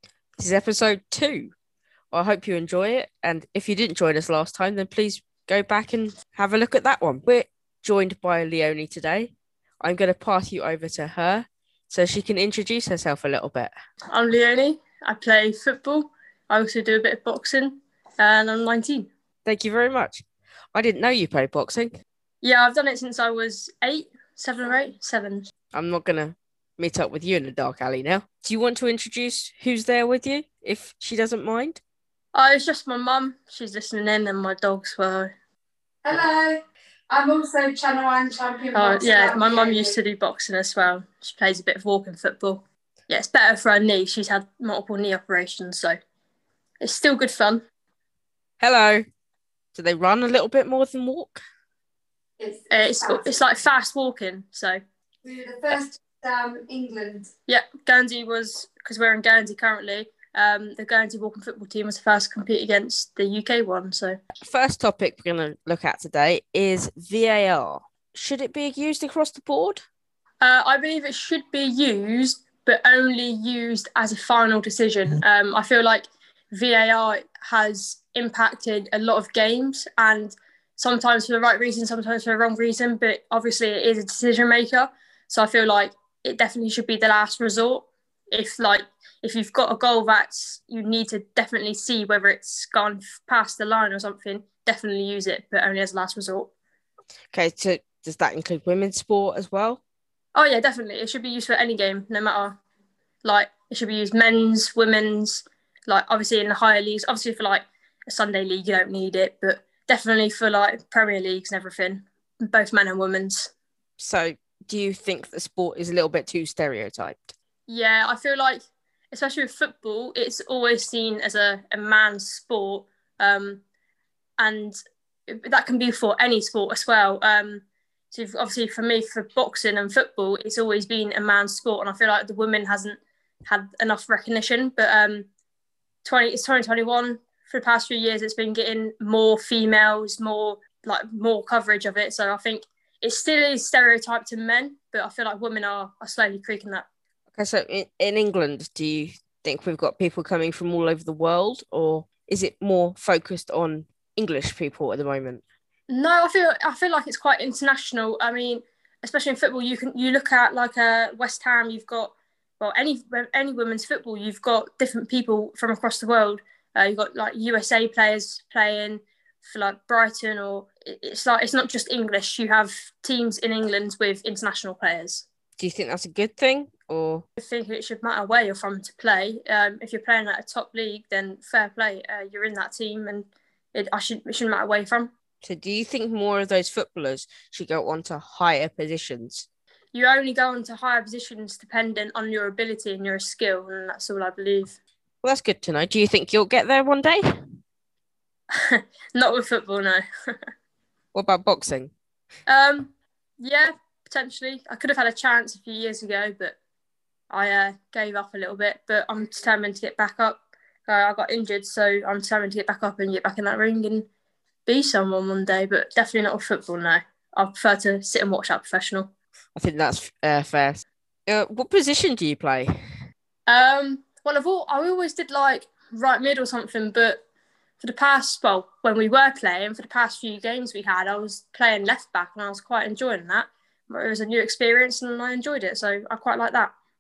This is episode two. I hope you enjoy it. And if you didn't join us last time, then please go back and have a look at that one. We're joined by Leonie today. I'm going to pass you over to her so she can introduce herself a little bit. I'm Leonie. I play football. I also do a bit of boxing, and I'm 19. Thank you very much. I didn't know you played boxing. Yeah, I've done it since I was eight, seven or eight, seven. I'm not going to meet up with you in a dark alley now. Do you want to introduce who's there with you, if she doesn't mind? Oh, it's just my mum. She's listening in, and my dogs were. Hello. I'm also Channel 1 champion. Oh, boxer yeah, my mum used to do boxing as well. She plays a bit of walking football. Yeah, it's better for her knee. She's had multiple knee operations, so it's still good fun. Hello. Do they run a little bit more than walk? It's, Uh, It's it's like fast walking. So we were the first um, England. yeah, Guernsey was because we're in Guernsey currently. Um, the Guernsey walking football team was the first to compete against the UK one. So First topic we're going to look at today is VAR. Should it be used across the board? uh, I believe it should be used, but only used as a final decision. Um, I feel like VAR has impacted a lot of games and sometimes for the right reason, sometimes for the wrong reason, but obviously it is a decision maker. So I feel like it definitely should be the last resort. If like if you've got a goal that's you need to definitely see whether it's gone past the line or something, definitely use it, but only as a last resort. Okay, so does that include women's sport as well? Oh yeah, definitely. It should be used for any game, no matter. Like it should be used men's, women's. Like obviously in the higher leagues, obviously for like a Sunday league, you don't need it, but definitely for like Premier leagues and everything, both men and women's. So do you think the sport is a little bit too stereotyped? Yeah, I feel like especially with football, it's always seen as a, a man's sport, um, and that can be for any sport as well. Um, so obviously for me, for boxing and football, it's always been a man's sport, and I feel like the women hasn't had enough recognition. But um, twenty it's twenty twenty one. For the past few years, it's been getting more females, more like more coverage of it. So I think it still is stereotyped to men, but I feel like women are, are slowly creaking that. Okay, so in, in England, do you think we've got people coming from all over the world, or is it more focused on English people at the moment? No, I feel I feel like it's quite international. I mean, especially in football, you can you look at like a West Ham. You've got well any any women's football. You've got different people from across the world. Uh, you've got like USA players playing for like Brighton, or it's like it's not just English. You have teams in England with international players. Do you think that's a good thing, or I think it should matter where you're from to play. Um, if you're playing at a top league, then fair play. Uh, you're in that team, and it I should it shouldn't matter where you're from. so? Do you think more of those footballers should go on to higher positions? you only go into higher positions dependent on your ability and your skill, and that's all I believe. Well, that's good to know. Do you think you'll get there one day? Not with football, no. What about boxing? um, yeah, potentially. I could have had a chance a few years ago, but I uh, gave up a little bit. But I'm determined to get back up. Uh, I got injured, so I'm determined to get back up and get back in that ring and be someone one day. But definitely not with football, now. I prefer to sit and watch that professional. I think that's uh, fair. Uh, what position do you play? Um, well, I've all, I always did like right mid or something, but for the past, well, when we were playing, for the past few games we had, I was playing left back and I was quite enjoying that. It was a new experience and I enjoyed it, so I quite like that.